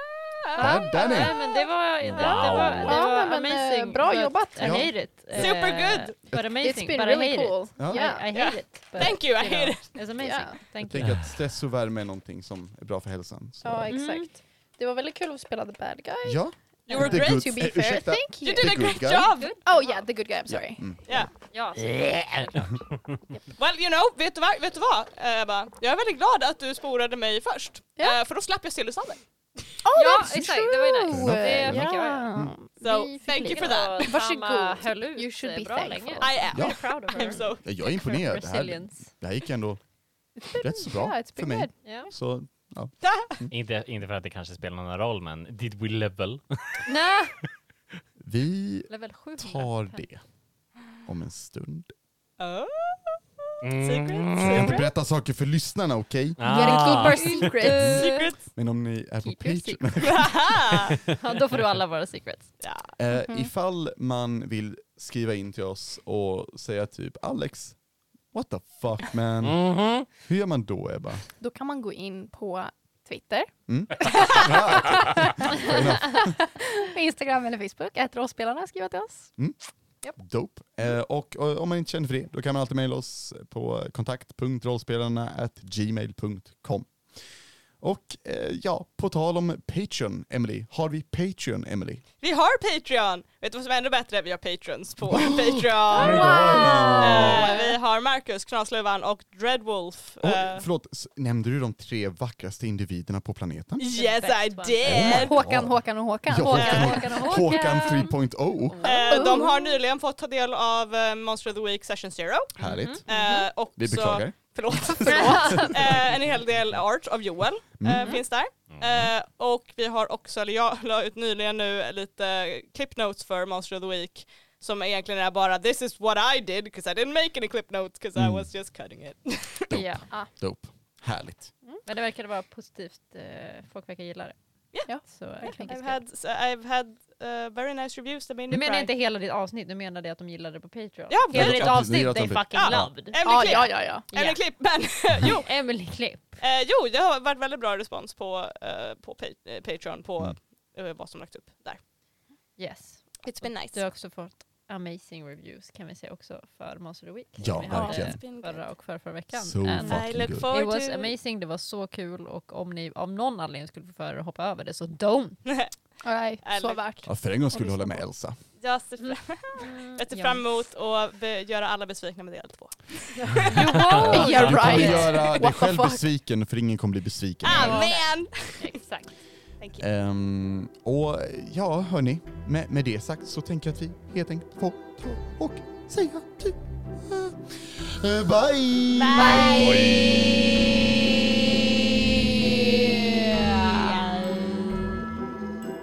Där, där Nej, är men det var, det, det var, det Wow. var Ja, men, eh, amazing. bra but jobbat. I hate it. Eh, Supergood. But It's amazing. been But I really hate cool. it. Ja. Yeah. I, I hate it. But, Thank you, I know, hate it. It's amazing. Yeah. Jag Thank you. tänker att stress och värme är någonting som är bra för hälsan. Så. Ja, exakt. Mm. Det var väldigt kul att vi spelade bad guy. Ja. You were The great. good- To be eh, fair, ursäkta. thank You you. did The a good guy. great job. Oh yeah, the good guy, I'm sorry. Mm. Ja, så- Well, you know, vet du, vad- vet du vad eh, Ebba? Jag är väldigt glad att du sporade mig först. Ja. Eh, för då slapp jag Sillysander. Oh, ja exakt. Det var ju nice. True. Det fick Ja. jag höra. So, Vi fick thank you ligga. for that. Och Varsågod. Tama höll ut You should eh, be bra thankful. länge. I am. Ja. We're proud of her. I'm so... Ja, Jag är imponerad. Det här, Resilience. det här gick ändå rätt så Yeah, bra it's för been mig. good. Ja. Så Inte, inte för att det kanske spelar någon roll, men did we level? Nej. vi Level 700. tar det om en stund. Oh. Jag kan Secrets. inte berätta saker för lyssnarna, okej? Mm. Ah, secrets. Secrets. Men om ni är på Keep your Patreon... secrets. Ja, då får du alla våra secrets. Eh, Ifall man vill skriva in till oss och säga typ Alex, what the fuck man? Mhm. Hur gör man då Ebba? Då kan man gå in på Twitter, Instagram eller Facebook, att rollspelarna skriva till oss. Dope. Eh, och, eh, om man inte känner för det, då kan man alltid mejla oss på kontakt.rollspelarna.gmail.com. Och eh, ja, på tal om Patreon, Emily. Har vi Patreon, Emily? Vi har Patreon! Vet du vad som är ännu bättre? Vi har patrons på Patreon! Eh, vi har Marcus, Knasluvan och Dreadwolf. Eh, Oj, förlåt, s- nämnde du de tre vackraste individerna på planeten? yes I Best one. did! Håkan, Håkan och Håkan. Ja, Håkan, Håkan och Håkan oh. 3.0. Eh, de har nyligen fått ta del av eh, Monster of the Week Session Zero. Härligt. Eh, och Vi så- beklagar. Förlåt. förlåt. Eh, en hel del art av Joel eh, finns där. Eh, och vi har också, eller jag la ut nyligen nu lite clip notes för Monster of the Week som egentligen är bara this is what I did because I didn't make any clip notes because I was just cutting it. Ja. Dope. Härligt. Men det verkade vara positivt. eh, Folk verkar gilla det. Ja. Så jag tänker I've så. had, I've had uh, very nice reviews that made me Du menar cry. inte hela ditt avsnitt, du menar det att de gillade det på Patreon? Ja, hela ja, ditt ja, avsnitt, ja, they ja. fucking Ja. loved. Emily Ja, Klipp! ja, ja, ja. Emily Ja. Klipp, men jo, Emily Klipp. eh, jo, det har varit väldigt bra respons på, eh, på pa- eh, Patreon på eh, vad som lagts upp där. Yes. It's been Du nice. har också fått amazing reviews kan vi säga också för Monster of the Week. Ja, som vi hade verkligen. It's been Förra och förra, förra veckan. So And fucking I look good. forward It was to... amazing, det var så kul och om ni av någon anledning skulle få för er att hoppa över det så don't! All right, så Eller- värt. Ja, för en gång skulle jag hålla med Elsa. Jag ser fram, jag ser ja. fram emot att be- göra alla besvikna med del två. Yeah Du kommer right. göra dig What the själv fuck? Ah. besviken för ingen kommer bli besviken. Amen! Exakt. Ehm, och ja, hörni. Med, med det sagt så tänker jag att vi helt enkelt får ta och säga typ... eh, eh, bye! bye.